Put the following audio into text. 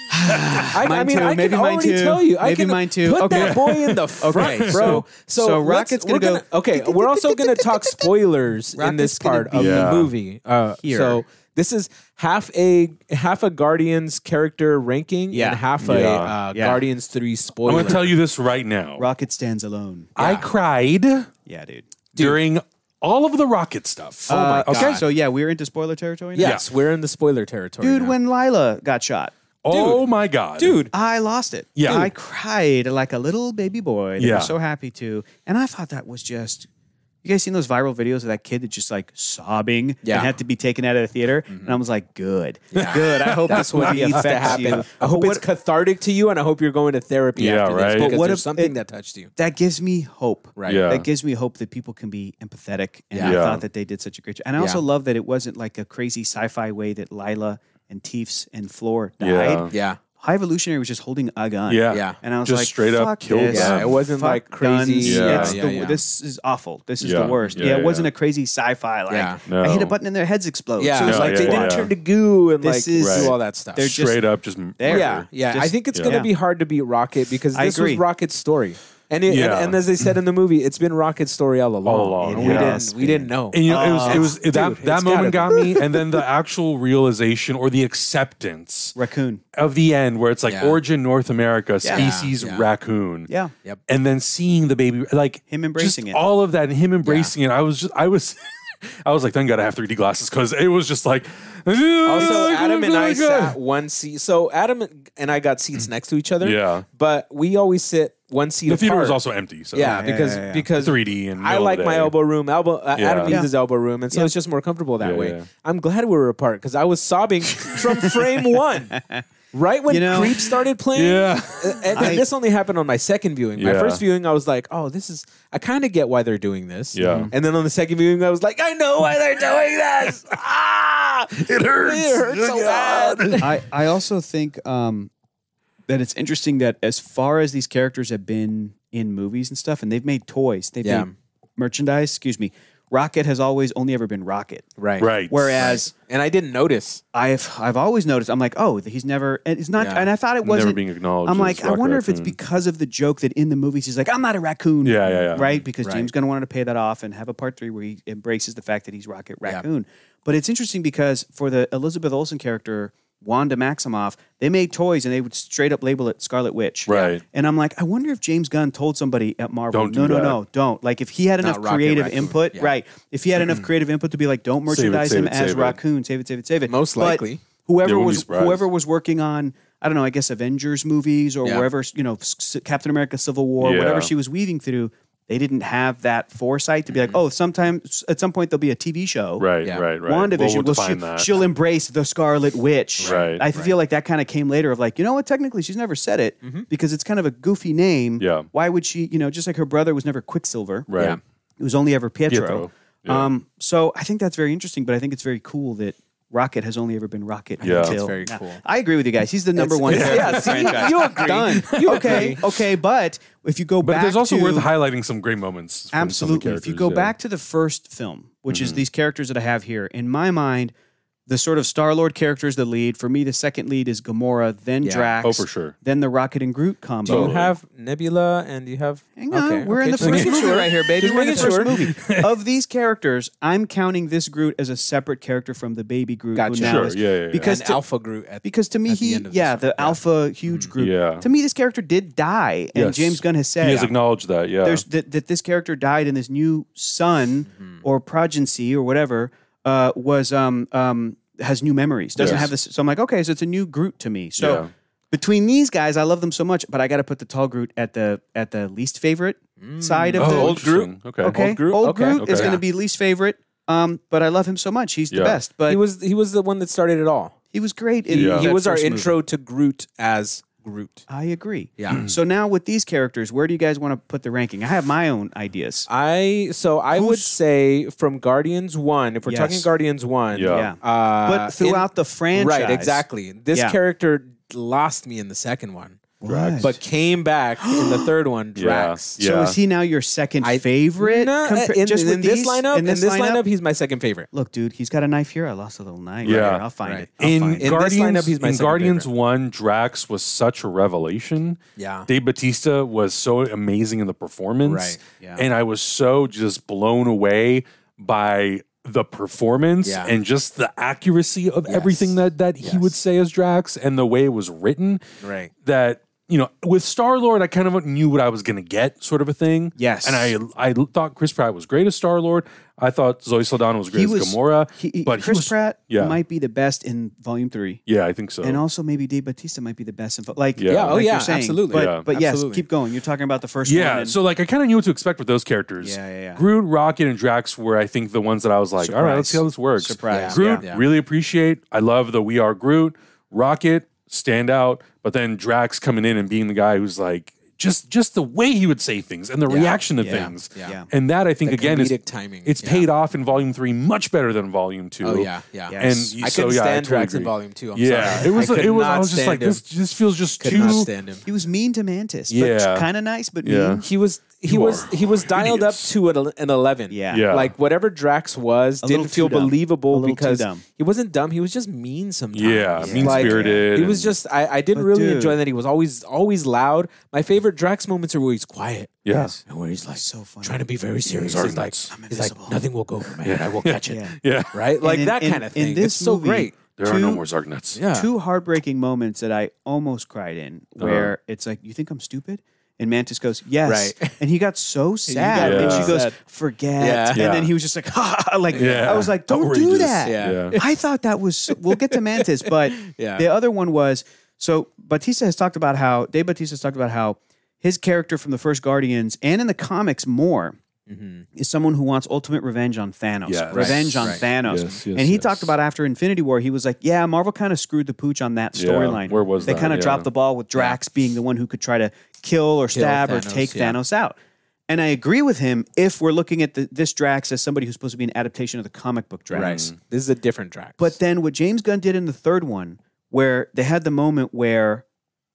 I, I Mine mean, too. I Maybe can mine already too. tell you. I Maybe can mine too. Put Okay. that boy in the front, bro. So, so let's- Rocket's gonna we're go- Okay, we're also gonna talk spoilers in Rocket's this part gonna of be the Yeah. movie. Uh, here. So this is half a half a Guardians character ranking Yeah. and half a Yeah. uh, Yeah. Guardians three spoiler. I'm going to tell you this right now. Rocket stands alone. I cried Yeah, dude. during all of the Rocket stuff. Uh, God. okay, so yeah, we're into spoiler territory. Now? Yes, we're in the spoiler territory, dude. now. When Lila got shot, oh my God. dude. I lost it. Yeah. I cried like a little baby boy. That Yeah. was so happy to. And I thought that was just. You guys seen those viral videos of that kid that just like sobbing Yeah. and had to be taken out of the theater? And I was like, good, good. I hope that's what needs affects to happen. Oh. you. I hope But it's cathartic to you, and I hope you're going to therapy. Yeah, after right. This But because what there's if something it- that touched you? that gives me hope. Right. Yeah. That gives me hope that people can be empathetic. And I Yeah. thought that they did such a great job. And I also Yeah. love that it wasn't like a crazy sci-fi way that Lila and Teefs and Floor died. Yeah. Yeah. High Evolutionary was just holding a gun. Yeah. Yeah. And I was Just like, straight up "Fuck killed this. them. Yeah, it wasn't, Fuck like, crazy- guns. Yeah. It's Yeah, the- yeah. This is awful. This is Yeah. the worst. Yeah, Yeah, yeah, it wasn't yeah. a crazy sfi. Like Yeah. No. I hit a button and their heads explode. Yeah, So it was No, like yeah, they yeah, didn't yeah. turn to goo and This like is- do all that stuff. they're just- Straight up just There. yeah, yeah. I Just- think it's yeah. going to Yeah. be hard to beat Rocket because I this agree. was Rocket's story, and, it, Yeah. and and as they said in the movie, it's been Rocket's story all along. All along, And we yeah. didn't we didn't know. And you know, it was Oh. it was it, that dude, that it's gotta moment be. got me, and then the actual realization or the acceptance raccoon. of the end where it's like Yeah. origin North America, species Yeah. raccoon. Yeah. Yep. And then seeing the baby, like Him embracing just it. all of that, and him embracing it. I was just, I was, I was like, thank God I have 3D glasses because it was just like. Also, Also, oh Adam and I sat one seat. So Adam and I got seats next to each other. Yeah. But we always sit one seat The theater apart. was also empty, so yeah, yeah, because yeah, yeah. because 3D and I middle like of the my day. elbow room. Elbow uh, Yeah. Adam Yeah. uses elbow room, and so it's just more comfortable that Yeah, way. yeah. I'm glad we were apart because I was sobbing from frame one, right when You know- Creep started playing. Yeah. Uh, and then I- this only happened on my second viewing. My Yeah. first viewing, I was like, "Oh, this is." I kind of get why they're doing this. Yeah. And then on the second viewing, I was like, "I know why they're doing this." ah, It hurts. it hurts so bad. I, I also think um, that it's interesting that as far as these characters have been in movies and stuff, and they've made toys, they've Yeah. made merchandise. Excuse me. Rocket has always only ever been Rocket. Right. Right. Whereas And I didn't notice. I've I've always noticed, I'm like, oh, he's never, and it's not, Yeah. and I thought it wasn't being acknowledged I'm as like, I Rocket wonder if it's Raccoon. because of the joke that in the movies he's like, I'm not a raccoon. Yeah, yeah, yeah. Right, because Right. James Gunn wanted to pay that off and have a part three where he embraces the fact that he's Rocket Raccoon. But it's interesting because for the Elizabeth Olsen character, Wanda Maximoff, they made toys and they would straight up label it Scarlet Witch. Right. And I'm like, I wonder if James Gunn told somebody at Marvel, Don't do no, no, that." no, don't. Like if he had enough Rocket creative Raccoon. input, Yeah. right? If he had enough creative input to be like, don't Save it, merchandise save him it, as save it. raccoon, save it, save it, save it. Most But likely. Yeah, Whoever wouldn't be was surprised. whoever was working on I don't know, I guess Avengers movies or Yeah. wherever, you know, s- s- Captain America Civil War, Yeah. whatever she was weaving through, they didn't have that foresight to be like, oh, sometimes at some point there'll be a TV show. Mm-hmm. Right, Yeah. right, right. WandaVision, Well, well, we'll she, define that. she'll embrace the Scarlet Witch. Right. I feel like that kind of came later of like, you know what, technically she's never said it Mm-hmm. because it's kind of a goofy name. Yeah. Why would she, you know, just like her brother was never Quicksilver. Right. Yeah. It was only ever Pietro. Pietro, yeah. Um, so I think that's very interesting, but I think it's very cool that Rocket has only ever been Rocket Yeah. until That's very now. cool. I agree with you guys. He's the number one. it's- yeah, character see, in the franchise. you agree. Done. You okay, agree. okay, but if you go But back, there's also to, worth highlighting some great moments. From Absolutely. Some If you yeah. go Mm-hmm. back to the first film, which is these characters that I have here, in my mind, the sort of Star Lord character is the lead. For me, the second lead is Gamora, then Yeah. Drax. Oh, for sure. Then the Rocket and Groot combo. Do you Totally. have Nebula and you have? Hang on, Okay, we're okay, in the just first making movie sure. right here, baby. Just we're in the making first sure. movie. of these characters, I'm counting this Groot as a separate character from the baby Groot. who Gotcha. now Sure, is- yeah, yeah, yeah. Because And to, Alpha Groot. At, because to me, at the he end of this yeah, one. the alpha huge Groot. Mm-hmm. Yeah. To me, this character did die, and Yes. James Gunn has said He has acknowledged that, yeah. there's that, that this character died and this new son Mm-hmm. or progeny or whatever uh, was um um has new memories doesn't Yes. have this so i'm like okay so it's a new groot to me so Yeah. between these guys i love them so much but i gotta put the tall groot at the at the least favorite side of oh, the old Groot. Okay. okay Old Groot. Okay. is Okay. gonna be least favorite um but i love him so much he's the Yeah. best but he was he was the one that started it all. he was great in Yeah. He that was our first movie. intro to Groot as Groot. i agree Yeah. so now with these characters where do you guys want to put the ranking i have my own ideas Uh, I so I would Who's- say from Guardians One, if we're Yes. talking Guardians One, Yeah. yeah uh, but throughout in- the franchise right, exactly. This Yeah. character lost me in the second one, What? but came back in the third one. Drax. Yeah. So is he now your second favorite? No, compa- in, just in with this these? lineup, in this, lineup, he's my second favorite. Look, dude, he's got a knife here. I lost a little knife. Yeah, Yeah. I'll find Right. it. I'll in find it. this Guardians, lineup, he's my in second Guardians favorite. 1, Drax was such a revelation. Yeah. Dave Batista was so amazing in the performance. Right, yeah. And I was so just blown away by the performance Yeah. and just the accuracy of everything that, that he would say as Drax and the way it was written. Right. That, you know, with Star Lord, I kind of knew what I was going to get, sort of a thing. Yes. And I I thought Chris Pratt was great as Star Lord. I thought Zoe Saldana was great He as was Gamora. He, he- but he Chris was- Pratt yeah. might be the best in Volume Three, Yeah, I think so. and also maybe Dave Batista might be the best in Vol- like Yeah. Yeah, oh like yeah, you're saying. absolutely. But, Yeah. but yes, Absolutely. keep going. You're talking about the first Yeah, one. and- so like I kind of knew what to expect with those characters. Yeah, yeah, yeah. Groot, Rocket, and Drax were I think the ones that I was like, all right, let's see how this works. Surprise, Groot, yeah. really appreciate. I love the We Are Groot. Rocket, stand out. But then Drax coming in and being the guy who's like, just just the way he would say things and the reaction to things. yeah. Yeah. And that I think The again is comedic timing, It's yeah. paid off in Volume Three much better than Volume Two. Oh yeah, yeah. And Yes. you- I so, couldn't yeah, I stand totally Drax in agree. Volume Two. I'm Yeah, sorry. it was I could it was I not was just stand like him. this this feels just Could too not stand him. he was mean to Mantis, Yeah. but kind of nice, but Yeah. mean. He was he You was are he was dialed up hideous. to an an eleven. Yeah. Yeah. Like whatever Drax was little didn't feel too dumb. A believable little too because dumb. he wasn't dumb. He was just mean sometimes. Yeah, Like, mean-spirited He was and- just I, I didn't But really dude- enjoy that he was always always loud. My favorite Drax moments are where he's quiet Yeah. and where he's like So funny. trying to be very serious. are He's like nuts. he's like invisible. nothing will go over my head. I will catch it. Yeah. Yeah. Right, like And in- that in- kind of thing. In this it's so movie, great. There are no two- more Zargnets. Yeah. two heartbreaking moments that I almost cried in where it's like, you think I'm stupid? And Mantis goes, yes. Right. And he got so sad. got And really she goes, sad. forget. Yeah. And Yeah. then he was just like, ha, ha," like, Yeah. I was like, don't do Outrageous. that. Yeah. I thought that was, so- we'll get to Mantis, but Yeah. the other one was, so Batista has talked about how, Dave Batista has talked about how his character from the first Guardians and in the comics more is someone who wants ultimate revenge on Thanos. Yes. Revenge on Right. Thanos. Yes, yes, and he yes. talked about after Infinity War, he was like, yeah, Marvel kind of screwed the pooch on that Yeah, storyline. where was they that? kind of Yeah. dropped the ball with Drax being the one who could try to kill or stab or Thanos, take yeah. Thanos out. And I agree with him if we're looking at the, this Drax as somebody who's supposed to be an adaptation of the comic book Drax. Right. This is a different Drax. But then what James Gunn did in the third one, where they had the moment where